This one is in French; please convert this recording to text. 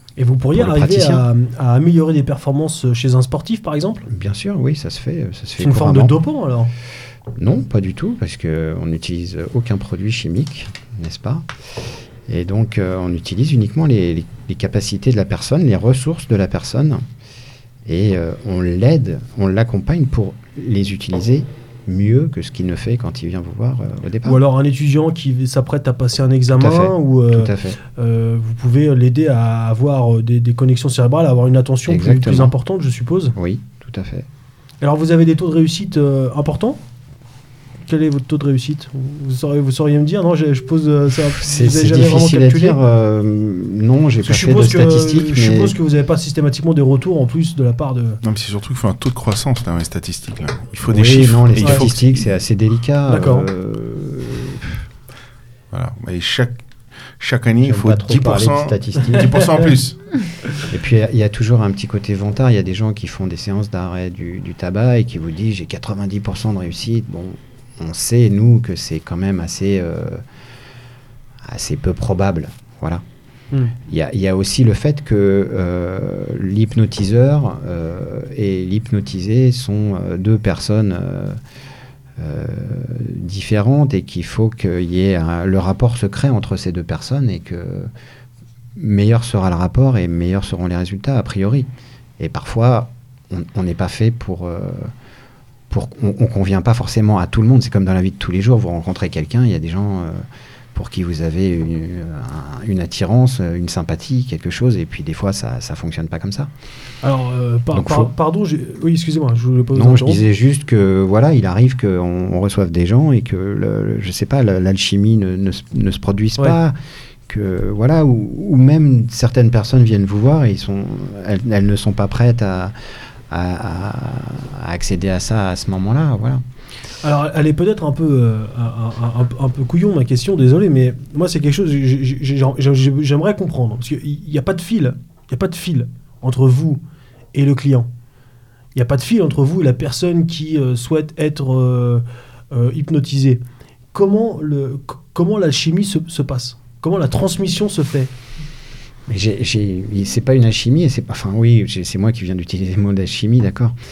Et vous pourriez arriver à, améliorer des performances chez un sportif, par exemple? Bien sûr, oui, ça se fait. Ça C'est une forme de dopant, alors? Non, pas du tout, parce qu'on n'utilise aucun produit chimique, n'est-ce pas? Et donc, euh, on utilise uniquement les, capacités de la personne, les ressources de la personne, et on l'aide, on l'accompagne pour les utiliser mieux que ce qu'il ne fait quand il vient vous voir euh, au départ. Ou alors un étudiant qui s'apprête à passer un examen, ou euh, Tout à fait. Euh, vous pouvez l'aider à avoir des, connexions cérébrales, à avoir une attention plus, plus, importante, je suppose. Oui, tout à fait. Alors vous avez des taux de réussite importants? Quel est votre taux de réussite? Vous sauriez, vous sauriez me dire? Non, je, pose euh, ça. C'est difficile à dire. Euh, non, j'ai pas fait de statistiques. Je suppose que vous n'avez pas systématiquement des retours en plus de la part de. Non, mais c'est surtout qu'il faut un taux de croissance dans les statistiques. Là. Il faut des chiffres. Non, les statistiques, c'est assez délicat. D'accord. Euh, voilà. Et chaque chaque année, il faut 10%, 10 en plus. Et puis, il y, a toujours un petit côté vantard. Il y a des gens qui font des séances d'arrêt du, tabac et qui vous disent j'ai 90% de réussite. Bon, on sait, nous, que c'est quand même assez, euh, assez peu probable. Voilà. Hmm. Il y, a aussi le fait que euh, l'hypnotiseur euh, et l'hypnotisé sont deux personnes différentes et qu'il faut qu'il y ait le rapport secret entre ces deux personnes et que meilleur sera le rapport et meilleurs seront les résultats a priori. Et parfois, on n'est pas fait pour... Pour on, ne convient pas forcément à tout le monde. C'est comme dans la vie de tous les jours. Vous rencontrez quelqu'un, il y a des gens... Euh, pour qui vous avez une, attirance, une sympathie, quelque chose, et puis des fois ça ne fonctionne pas comme ça. Alors, euh, pardon, oui, excusez-moi, je voulais pas Non, je disais juste que voilà, il arrive qu'on on reçoive des gens et que, le, je sais pas, l'alchimie ne, ne, ne, se produise pas. Que, voilà, ou, même certaines personnes viennent vous voir et ils sont, elles, elles ne sont pas prêtes à, à, accéder à ça à ce moment-là. Voilà. Alors, elle est peut-être un peu, euh, un, peu couillon, ma question, désolé, mais moi, c'est quelque chose j'aimerais comprendre. Parce qu'il n'y a pas de fil. Il n'y a pas de fil entre vous et le client. Il n'y a pas de fil entre vous et la personne qui euh, souhaite être euh, hypnotisée. Comment, le, comment l'alchimie se, se passe? Comment la transmission se fait? C'est pas une alchimie, c'est enfin oui, c'est moi qui viens d'utiliser le mot d'alchimie, d'accord.